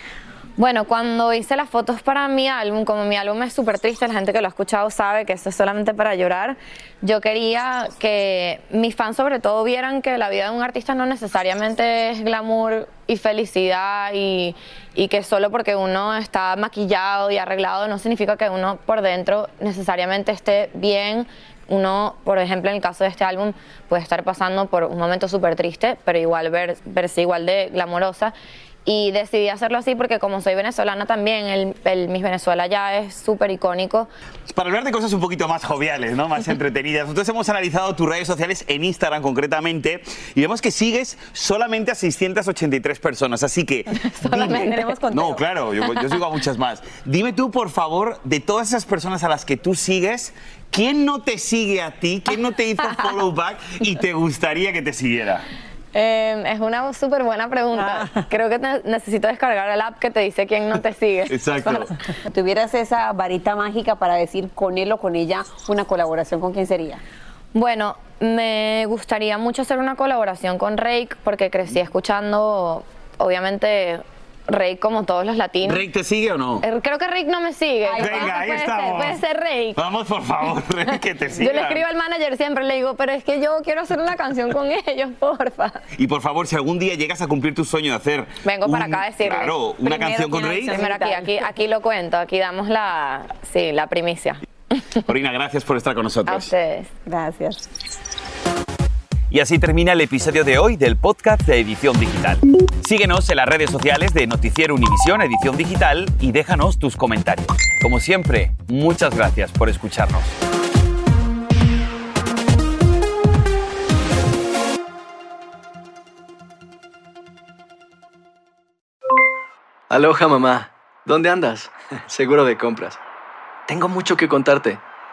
Bueno, cuando hice las fotos para mi álbum, como mi álbum es súper triste, la gente que lo ha escuchado sabe que esto es solamente para llorar, yo quería que mis fans sobre todo vieran que la vida de un artista no necesariamente es glamour y felicidad y, que solo porque uno está maquillado y arreglado no significa que uno por dentro necesariamente esté bien. Uno, por ejemplo, en el caso de este álbum, puede estar pasando por un momento súper triste, pero igual ver, verse igual de glamorosa. Y decidí hacerlo así porque como soy venezolana también, el, el Miss Venezuela ya es súper icónico. Para hablar de cosas un poquito más joviales, ¿no? más entretenidas, nosotros hemos analizado tus redes sociales en Instagram concretamente y vemos que sigues solamente a 683 personas, así que... Solamente tenemos. No, claro, yo, yo sigo a muchas más. Dime tú, por favor, de todas esas personas a las que tú sigues, ¿quién no te sigue a ti? ¿Quién no te hizo follow back y te gustaría que te siguiera? Eh, es una súper buena pregunta. Creo que te- necesito descargar el app que te dice quién no te sigue. Exacto. Tuvieras esa varita mágica para decir con él o con ella una colaboración, ¿con quién sería? Bueno, me gustaría mucho hacer una colaboración con Rake porque crecí escuchando, obviamente, Rake como todos los latinos. ¿Rake te sigue o no? Eh, Creo que Rick no me sigue. Venga, ahí puede estamos. Ser, puede ser Rake. Vamos, por favor, Rake, que te siga. Yo le escribo al manager siempre, le digo, pero es que yo quiero hacer una canción con ellos, porfa. Y por favor, si algún día llegas a cumplir tu sueño de hacer. Vengo para acá a decirlo. Claro, una canción con Rake. Primero aquí, aquí, aquí lo cuento, aquí damos la, sí, la primicia. Corina, gracias por estar con nosotros. A ustedes. Gracias. Y así termina el episodio de hoy del podcast de Edición Digital. Síguenos en las redes sociales de Noticiero Univisión Edición Digital y déjanos tus comentarios. Como siempre, muchas gracias por escucharnos. Aloha mamá, ¿dónde andas? Seguro de compras. Tengo mucho que contarte.